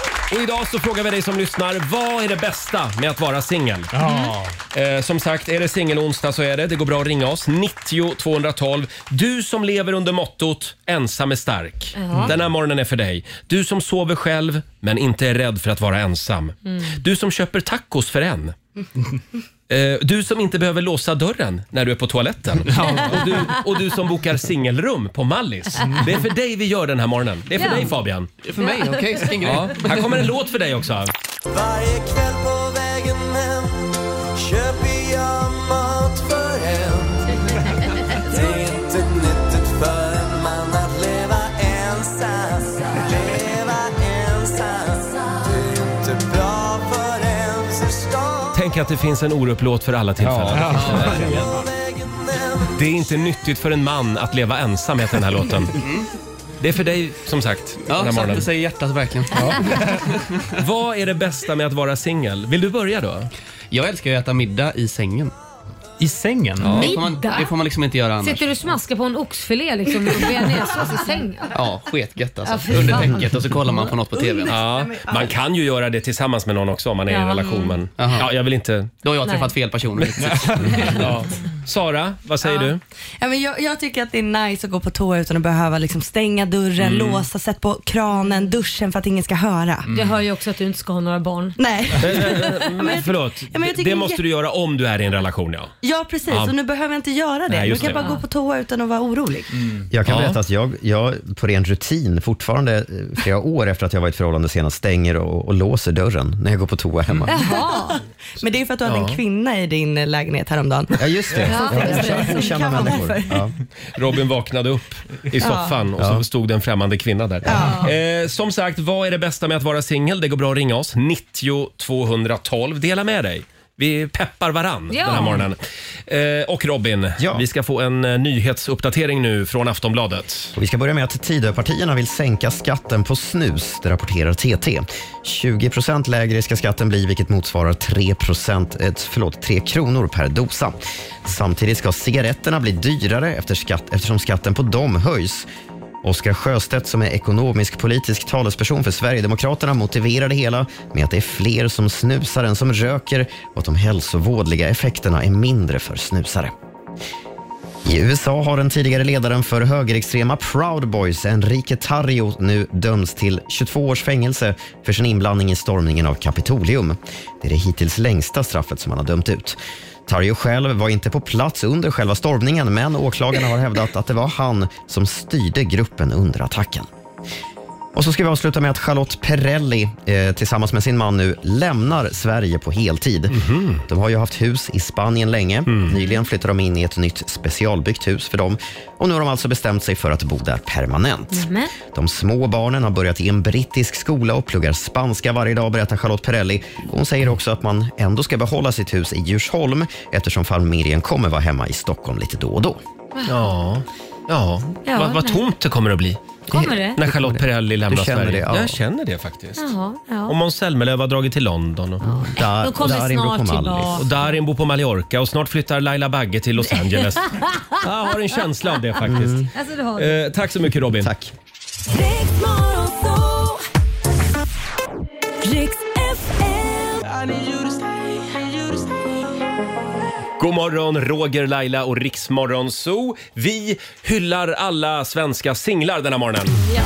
Och idag så frågar vi dig som lyssnar, vad är det bästa med att vara singel? Eh, som sagt, är det singelonsdag så är det. Det går bra att ringa oss. 90 212. Du som lever under mottot ensam är stark. Mm. Ja. Den här morgonen är för dig. Du som sover själv men inte är rädd för att vara ensam. Mm. Du som köper tacos för en. Eh, Du som inte behöver låsa dörren när du är på toaletten. Och, du, och du som bokar singelrum på Mallis. Det är för dig vi gör den här morgonen. Det är för Mm. Ja. dig Fabian. Det är för mig, okej, vilken grej. Här kommer en låt för dig också. Varje kväll på vägen hem köper jag mat för en. Det är inte nyttigt för en man att leva ensam. Leva ensam. Det är inte bra för en förstånd. Tänk att det finns en Orup-låt för alla tillfällen. Det är inte nyttigt för en man att leva ensam, heter den här låten. Mm. Det är för dig, som sagt. Ja, den här satte morgonen. sig i hjärtat verkligen. Vad är det bästa med att vara singel? Vill du börja då? Jag älskar ju att äta middag i sängen. I sängen? Ja, det får man, Middag? det får man liksom inte göra annars. Sitter du och smaskar på en oxfilé liksom och bearnaisesås i sängen? Ja, sketgött Ja, alltså. fy Under fan. täcket och så kollar man på något på TV. Ja, man kan ju göra det tillsammans med någon också om man är i Ja. en relation. Men, ja, jag vill inte... Då har jag Nej. träffat fel personer. ja. Sara, vad säger du? Ja, men jag, jag tycker att det är nice att gå på toa utan att behöva liksom stänga dörren, Mm. låsa, sätta på kranen, duschen för att ingen ska höra. Jag hör ju också att du inte ska ha några barn. Nej. Eh, eh, Förlåt, men jag tycker det det är måste jätte- du göra om du är i en relation. Ja. Ja precis, Ja. och nu behöver jag inte göra det. Nej, nu just kan jag det. bara gå på toa utan att vara orolig. Mm. Jag kan Ja. berätta att jag, jag på ren rutin fortfarande eh, flera år efter att jag varit i förhållande senast stänger och, och låser dörren när jag går på toa hemma. Jaha. Men det är för att du hade Ja. en kvinna i din eh, lägenhet häromdagen. Ja, just det. Ja, Ja, just det. Så okända- det kan okända vara människor. därför. Ja. Robin vaknade upp i Ja. soffan och så Ja. stod det en främmande kvinna där. Eh, som sagt, vad är det bästa med att vara singel? Det går bra att ringa oss. 90 212. Dela med dig. Vi peppar varann Ja. den här morgonen. Eh, och Robin, vi ska få en eh, nyhetsuppdatering nu från Aftonbladet. Och vi ska börja med att Tidöpartierna vill sänka skatten på snus, det rapporterar TT. 20 lägre ska skatten bli, vilket motsvarar 3, eh, förlåt, 3 kronor per dosa. Samtidigt ska cigaretterna bli dyrare efter skatt, eftersom skatten på dem höjs. Oskar Sjöstedt som är ekonomisk politisk talesperson för Sverigedemokraterna motiverar det hela med att det är fler som snusar än som röker och att de hälsovådliga effekterna är mindre för snusare. I USA har den tidigare ledaren för högerextrema Proud Boys, Enrique Tarrio, nu dömts till 22 års fängelse för sin inblandning i stormningen av Kapitolium. Det är det hittills längsta straffet som han har dömt ut. Tarrio själv var inte på plats under själva stormningen, men åklagarna har hävdat att det var han som styrde gruppen under attacken. Och så ska vi avsluta med att Charlotte Perrelli eh, tillsammans med sin man nu lämnar Sverige på heltid. Mhm. De har ju haft hus i Spanien länge. Mm. Nyligen flyttade de in i ett nytt specialbyggt hus för dem. Och nu har de alltså bestämt sig för att bo där permanent. Nämen. De små barnen har börjat i en brittisk skola och pluggar spanska varje dag, berättar Charlotte Perrelli. Hon säger också att man ändå ska behålla sitt hus i Djursholm eftersom familjen kommer vara hemma i Stockholm lite då och då. Ja, ja. Ja, vad, vad nej. tomt det kommer att bli. Kommer det? När Charlotte Perrelli lämnar Du känner Sverige. det, ja. Jag känner det faktiskt. Jaha, Och ja. Måns Zelmerlöw har dragit till London. Och, Då och kommer Darin bor snart på Mallis. tillbaka. Och Darin bor på Mallorca och snart flyttar Laila Bagge till Los Angeles. Jag har en känsla av det faktiskt. Alltså, det har du. Eh, tack så mycket Robin. Tack. Riks God morgon Roger, Laila och Riksmorgon Zoo. Vi hyllar alla svenska singlar den här morgonen.